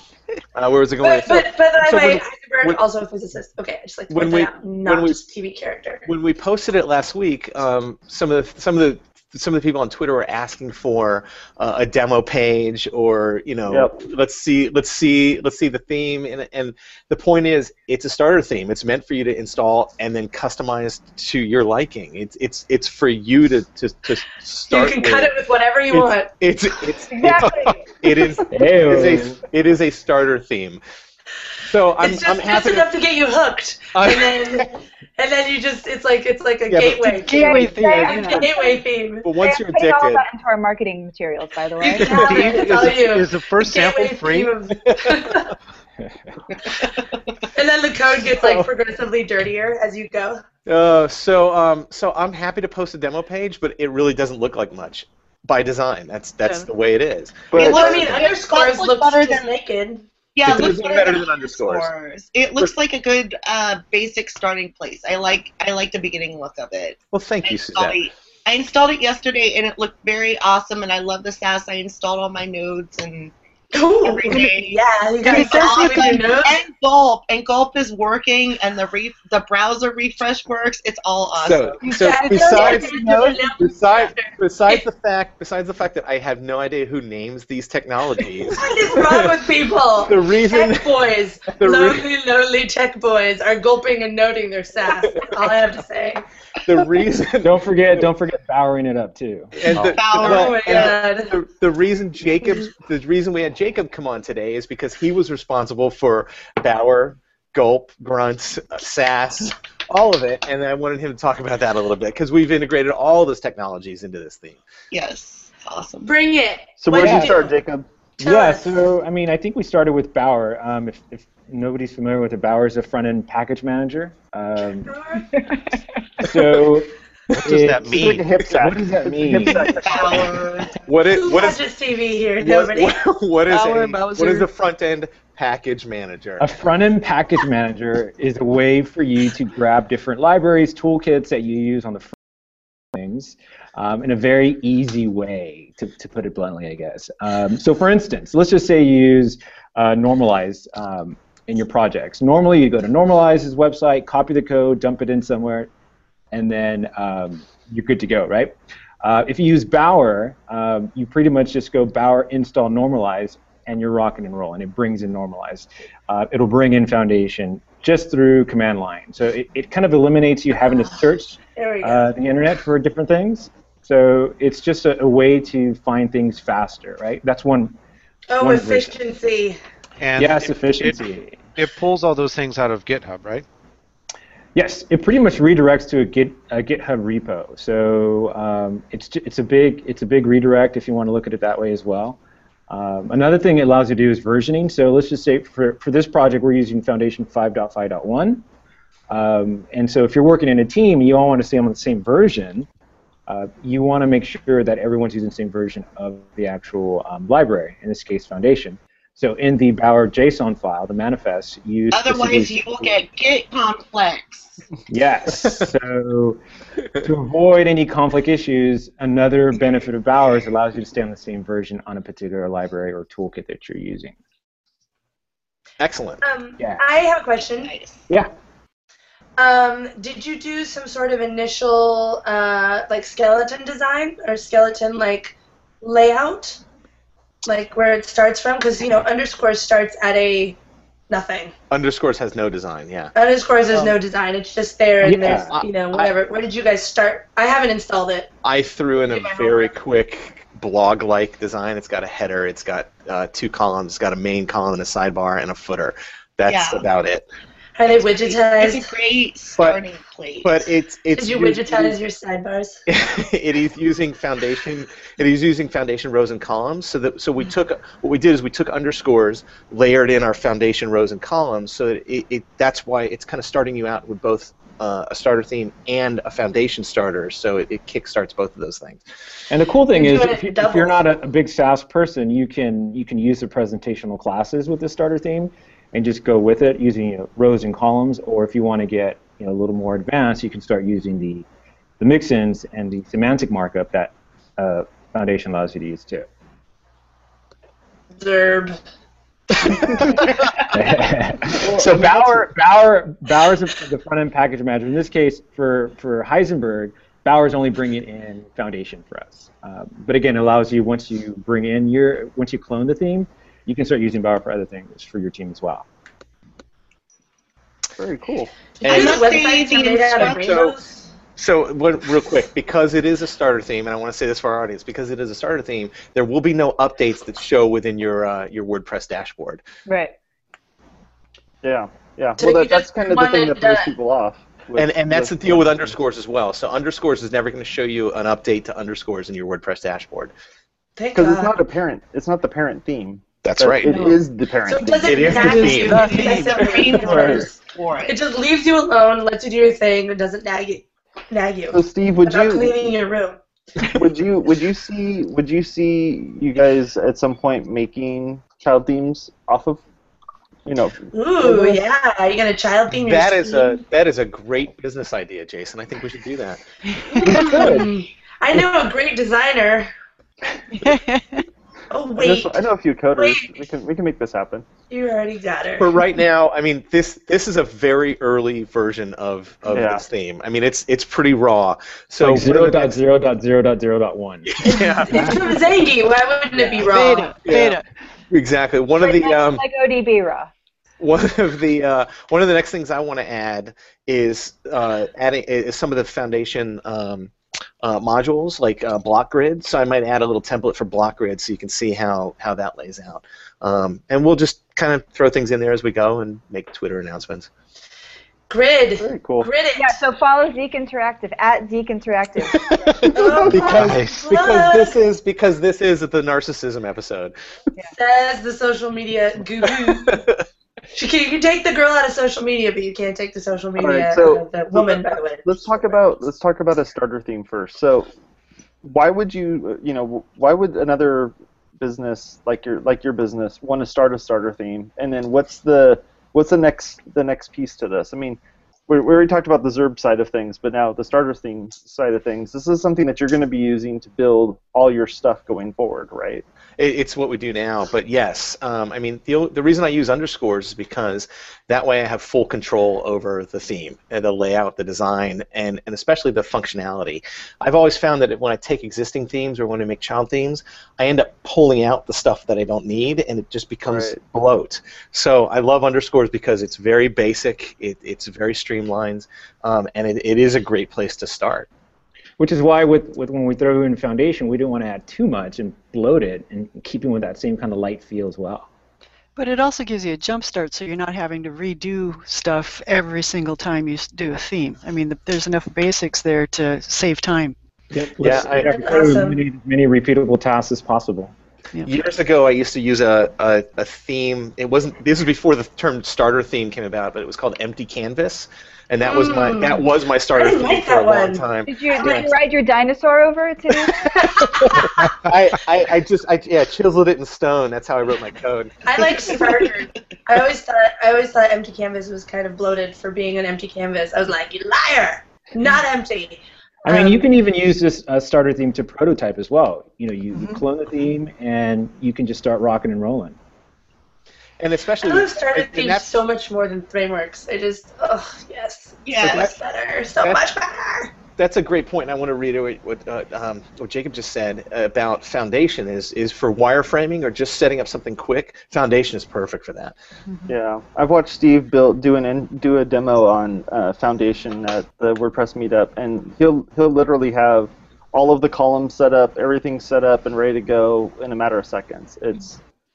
uh, where was it going? But, with- but, but by so the way, when- Heisenberg when- also a physicist. Okay, I just like to when point we- that out. Not when we- just TV character. when we posted it last week, um, some of the, some of the some of the people on Twitter were asking for uh, a demo page or you know Yep. let's see let's see let's see the theme and and the point is it's a starter theme it's meant for you to install and then customize to your liking it's it's it's for you to to, to You start can with. cut it with whatever you want. it's it's it's, Exactly. it is it Hey, is a it is a starter theme so I'm it's just, I'm just happy enough to get you hooked, I- and then and then you just it's like it's like a Yeah, but- gateway Gateway theme. theme, A yeah. gateway theme. but once They you're put all addicted that into our marketing materials, by the You way. can have Steve, it. is It's all the- you. Is the first sample Gateway free? theme of- and then the code gets like progressively dirtier as you go. Uh, so um, so I'm happy to post a demo page, but it really doesn't look like much by design. That's that's Yeah. the way it is. But well, I mean, does- underscores does look look better just than- naked. Yeah, It it looks does look better better than underscores. It looks like a good uh, basic starting place. I like I like the beginning look of it. Well, thank I you, installed Suzette. it. I installed it yesterday and it looked very awesome and I love the SaaS. I installed all my nodes and Ooh. Every day. Yeah, you And guys it's all all good. you know. and gulp and gulp is working and the re- the browser refresh works. It's all awesome. So, so Yeah, besides, it's all good. besides, besides the fact, besides the fact that I have no idea who names these technologies, What is wrong with people? the reason, Tech boys, the re- lonely, lonely tech boys are gulping and noting their sass. That's all I have to say. the reason, don't forget, don't forget bowering it up too. and the, Bauer. well, oh my and god. the, the reason Jacob's the reason we had Jacob come on today is because he was responsible for Bauer, Gulp, Grunt, uh, Sass, all of it, and I wanted him to talk about that a little bit because we've integrated all those technologies into this theme. Yes, it's awesome. Bring it. So What where did do you start, Jacob? Tell yeah, us. so I mean, I think we started with Bower. Um, if, if nobody's familiar with it, Bower is a front end package manager. Um, so What does it's- that Like a mean? hip sack. What does that mean? Power. What Who it, what is watches TV here? what, Nobody. what- what is Power a, what is Bowser. the front end package manager? A front end package manager is a way for you to grab different libraries, toolkits that you use on the front things um, in a very easy way, to, to put it bluntly, I guess. Um, so, for instance, let's just say you use uh, Normalize um, in your projects. Normally, you go to Normalize's website, copy the code, dump it in somewhere, and then um, you're good to go, right? Uh, if you use Bower, um, you pretty much just go Bower install normalize, and you're rocking and rolling. It brings in normalize. Uh, it'll bring in foundation just through command line. So it, it kind of eliminates you having to search There we go. uh, the internet for different things. So it's just a, a way to find things faster, right? That's one. oh, one version. efficiency. And Yes, it- It, efficiency. it pulls all those things out of GitHub, right? Yes, it pretty much redirects to a, Git, a GitHub repo. So um, it's ju- it's a big it's a big redirect if you want to look at it that way as well. Um, another thing it allows you to do is versioning. So let's just say for, for this project we're using Foundation 5.5.1, um, and so if you're working in a team, you all want to stay on the same version. Uh, you want to make sure that everyone's using the same version of the actual um, library. In this case, Foundation. So in the Bower JSON file, the manifest, you Otherwise, specifically- you will get Git complex. Yes. So to avoid any conflict issues, another benefit of Bowers allows you to stay on the same version on a particular library or toolkit that you're using. Excellent. Um, Yeah. I have a question. Nice. Um, did you do some sort of initial uh, like skeleton design or skeleton like layout, like where it starts from? Because you know underscore starts at a nothing. Underscores has no design. Yeah. Underscores is no design. It's just there and Yeah. there's you know whatever. Where did you guys start? I haven't installed it. I threw in a Did my very homework. quick blog-like design. It's got a header. It's got uh, two columns. It's got a main column and a sidebar and a footer. That's Yeah. about it. Are they It's widgetized? a great starting place. But it's Did it's you us- widgetize your sidebars? it is using foundation it is using foundation rows and columns so that so we took what we did is we took underscores layered in our foundation rows and columns so that it, it that's why it's kind of starting you out with both uh, a starter theme and a foundation starter so it, it kickstarts both of those things And the cool thing You're is, doing if, you, it if you're double. not a, a big SAS person, you can you can use the presentational classes with the starter theme, and just go with it using you know, rows and columns. Or if you want to get you know a little more advanced, you can start using the the mixins and the semantic markup that uh, Foundation allows you to use too. Zerb. so Bauer, Bauer, Bauer's the front end package manager. In this case, for for Heisenberg, Bauer's only bringing in Foundation for us. Um, but again, it allows you once you bring in your once you clone the theme, you can start using Bauer for other things for your team as well. Very cool. I And- must say Websites are made out of the rainbows. So, what, real quick, because it is a starter theme, and I want to say this for our audience, because it is a starter theme, there will be no updates that show within your uh, your WordPress dashboard. Right. Yeah, yeah. So well, that, you that's just kind of the want thing it that throws done. people off. with- And and that's the deal with underscores as well. So underscores is never going to show you an update to underscores in your WordPress dashboard. Thank because it's God. not a parent. It's not the parent theme. That's but right. It is the parent. So it theme. doesn't It is the nag theme. you. The It's It's a a brain force. rainforest for It it. just leaves you alone, lets you do your thing, and doesn't nag you. Nag you. So Steve, would about you cleaning your room. would you would you see would you see you guys at some point making child themes off of you know Ooh, yeah. Are you gonna child theme your That is a Steam? that is a great business idea, Jason. I think we should do that. Mm. I know a great designer. Oh I wait, just- I know a few coders. Wait. We can we can make this happen. you already got her. For right now, I mean this this is a very early version of, of Yeah. this theme. I mean it's it's pretty raw. So So like we're- 0.0.0.0.1. yeah, It's from Zangy. Why wouldn't it be wrong? Beta. Beta. exactly. One of the Right now, um, it's like ODB raw. one of the uh, one of the next things I want to add is uh, adding is some of the foundation um, uh, modules like uh, block grid. So I might add a little template for block grid so you can see how how that lays out. Um, and we'll just kind of throw things in there as we go and make Twitter announcements. Grid. Very cool. Grid it. Yeah, so follow Zeke Interactive at Zeke Interactive. Oh, Because- Nice. Because look, this is because this is the narcissism episode. says the social media guru. she can, you can take the girl out of social media, but you can't take the social media right, so- out of the woman. By the way, Let's talk about let's talk about a starter theme first. So, why would you you know why would another business like your like your business want to start a starter theme? And then what's the what's the next the next piece to this? I mean, we, we already talked about the Zurb side of things, but now the starter theme side of things. This is something that you're going to be using to build all your stuff going forward, right? It, it's what we do now, but yes, um, I mean the o- the reason I use underscores is because that way I have full control over the theme, and the layout, the design, and and especially the functionality. I've always found that when I take existing themes or when I make child themes, I end up pulling out the stuff that I don't need, and it just becomes Right. bloat. So I love underscores because it's very basic, it, it's very streamlined, um, and it, it is a great place to start. Which is why with, with when we throw in foundation, we didn't want to add too much and bloat it, and keeping with that same kind of light feel as well. But it also gives you a jump start so you're not having to redo stuff every single time you s- do a theme. I mean, the, there's enough basics there to save time. Yep, let's- Yeah, I- as Awesome. many, many repeatable tasks as possible. Years ago, I used to use a, a, a theme. It wasn't. This was before the term starter theme came about, but it was called empty canvas, and that was my Mm. that was my starter I theme like for a that long one. time. Did you, did Yes. you ride your dinosaur over it today? I, I, I just I yeah chiseled it in stone. That's how I wrote my code. I like starter. I always thought I always thought empty canvas was kind of bloated for being an empty canvas. I was like, you liar, not empty. I mean, Um, you can even use this uh, starter theme to prototype as well. You know, you, you Mhm. clone the theme, and you can just start rocking and rolling. And I especially love starter and- and themes that's- so much more than frameworks. I just, oh yes, so Yes. much better, so That's- much better. that's a great point, and I want to reiterate what uh, um, what Jacob just said about foundation is is for wireframing or just setting up something quick. Foundation is perfect for that. Yeah, I've watched Steve build do an in- do a demo on uh, Foundation at the WordPress meetup, and he'll he'll literally have all of the columns set up, everything set up and ready to go in a matter of seconds. It's